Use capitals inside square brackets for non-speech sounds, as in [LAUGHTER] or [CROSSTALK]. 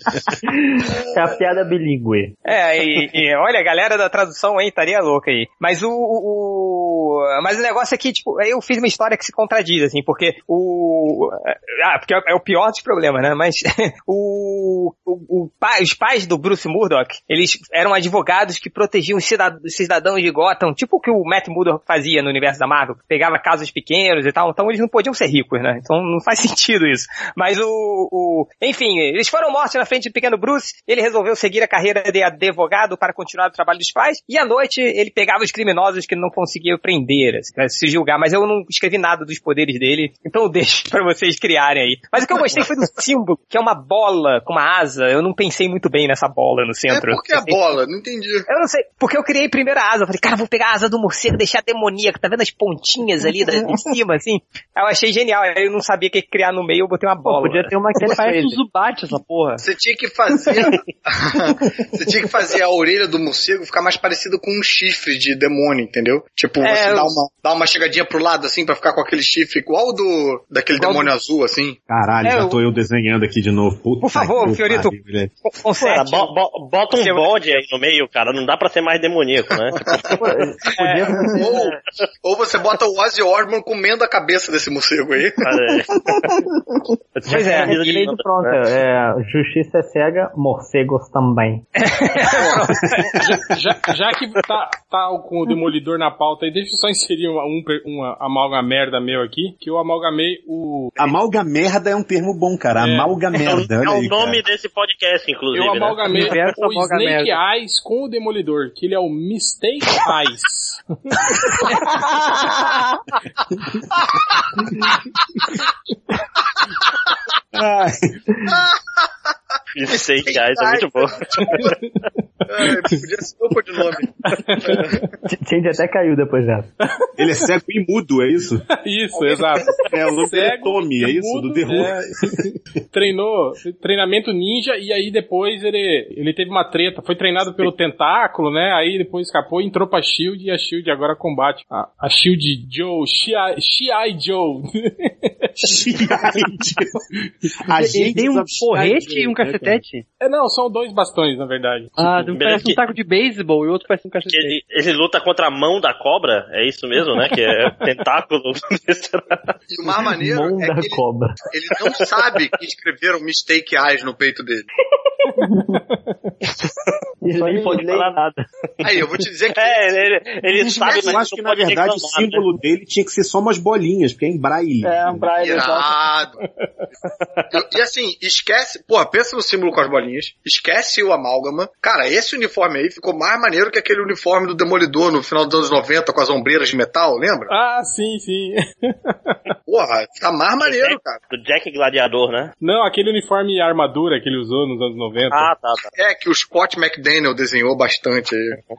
É a piada bilíngue. é, e, e olha, a galera da tradução, hein, estaria louca aí. Mas o, o, o- mas o negócio é que, tipo, aí eu fiz uma história que se contradiz, assim, porque o, ah, porque é o pior dos problemas, né, mas [LAUGHS] o, o, o pai- os pais do Bruce Murdoch, eles eram advogados que protegiam os cida- os cidadãos de Gotham, tipo o que o Matt Murdock fazia no universo da Marvel, pegava casos pequenos e tal, então eles não podiam ser ricos, né? Então não faz [LAUGHS] sentido isso. Mas o, o- enfim, eles foram mortos na frente do pequeno Bruce, ele resolveu seguir a carreira de advogado para continuar o trabalho dos pais, e à noite ele pegava os criminosos que não conseguia prender, assim, pra se julgar, mas eu não escrevi nada dos poderes dele, então eu deixo pra vocês criarem aí. Mas o que eu [LAUGHS] gostei foi do símbolo, que é uma bola com uma asa, eu não pensei muito bem nessa bola no É centro. porque a bola, não entendi. Eu não sei, porque eu criei primeiro a asa. Eu falei, cara, eu vou pegar a asa do morcego, deixar demoníaco, tá vendo as pontinhas ali da, de cima, assim? Aí eu achei genial, aí eu não sabia o que criar no meio, eu botei uma Pô, bola. podia ter uma que parece o Zubat, essa porra. Você tinha que fazer. [LAUGHS] você tinha que fazer a orelha do morcego ficar mais parecida com um chifre de demônio, entendeu? Tipo, É, você eu- dá, uma, dá uma chegadinha pro lado, assim, pra ficar com aquele chifre igual do. daquele Igual demônio azul, assim. Caralho, É, já o- tô eu desenhando aqui de novo. Puta Por favor, que Fiorito. pariu, moleque. Com- com Cara, sete. bo- bo- bota um bode aí no meio, cara. Não dá pra ser mais demoníaco, né? Ou, ou você bota o Ozzy Osbourne comendo a cabeça desse morcego aí. é. Pois é, Direito pronto. É, justiça é cega, morcegos também. [LAUGHS] Já, já que tá, tá com o Demolidor na pauta aí, deixa eu só inserir uma, um, per- uma amalga merda meu aqui, que eu amalgamei o. Amalga merda é um termo bom, cara. É. Amalga É o, merda. é olha o aí, nome cara. desse podcast, inclusive. Eu né? amalgamei é Universo o amalga Snake Eyes com o Demolidor, que ele é o Mistake Eyes. Ah, Mistake Eyes, é muito bom. [LAUGHS] É, podia ser roupa de nome. Ch- Change até caiu depois dessa. ele é cego e mudo, é isso? Isso, exato. É o nome dele é Cego, Tommy, é isso? mudo, Do terror. é. treinou treinamento ninja e aí depois ele, ele teve uma treta, foi treinado pelo tentáculo, né? Aí depois escapou, entrou pra Shield e a Shield agora combate a, a Shield Joe, Shiai Shiai Joe. A Ele tem um sabe- porrete e um cacetete. É, não, são dois bastões na verdade. Tipo, Ah, um beleza parece um que- taco de beisebol e outro parece um Que cacetete. ele, ele luta contra a mão da cobra, é isso mesmo, né? Que é tentáculo. E o mais maneiro Mão é da que ele, cobra. ele não sabe que escreveram Mistake Eyes no peito dele. Isso aí não pode é um falar nada. Aí, eu vou te dizer que. é, ele, ele- ele sabe, mas Eu acho não que, na pode verdade, o reclamar, né? símbolo dele tinha que ser só umas bolinhas, porque é em braille. É, Brian, exato. Irado. Eu- E assim, esquece. Pô, pensa no símbolo com as bolinhas. Esquece o amálgama. Cara, esse uniforme aí ficou mais maneiro que aquele uniforme do Demolidor no final dos anos 90 com as ombreiras de metal, lembra? Ah, sim, sim. Porra, tá né? mais Do maneiro, Jack- cara. Do Jack Gladiador, né? Não, aquele uniforme e armadura que ele usou nos anos 90. Ah, tá, tá. É que o Scott McDaniel desenhou bastante aí.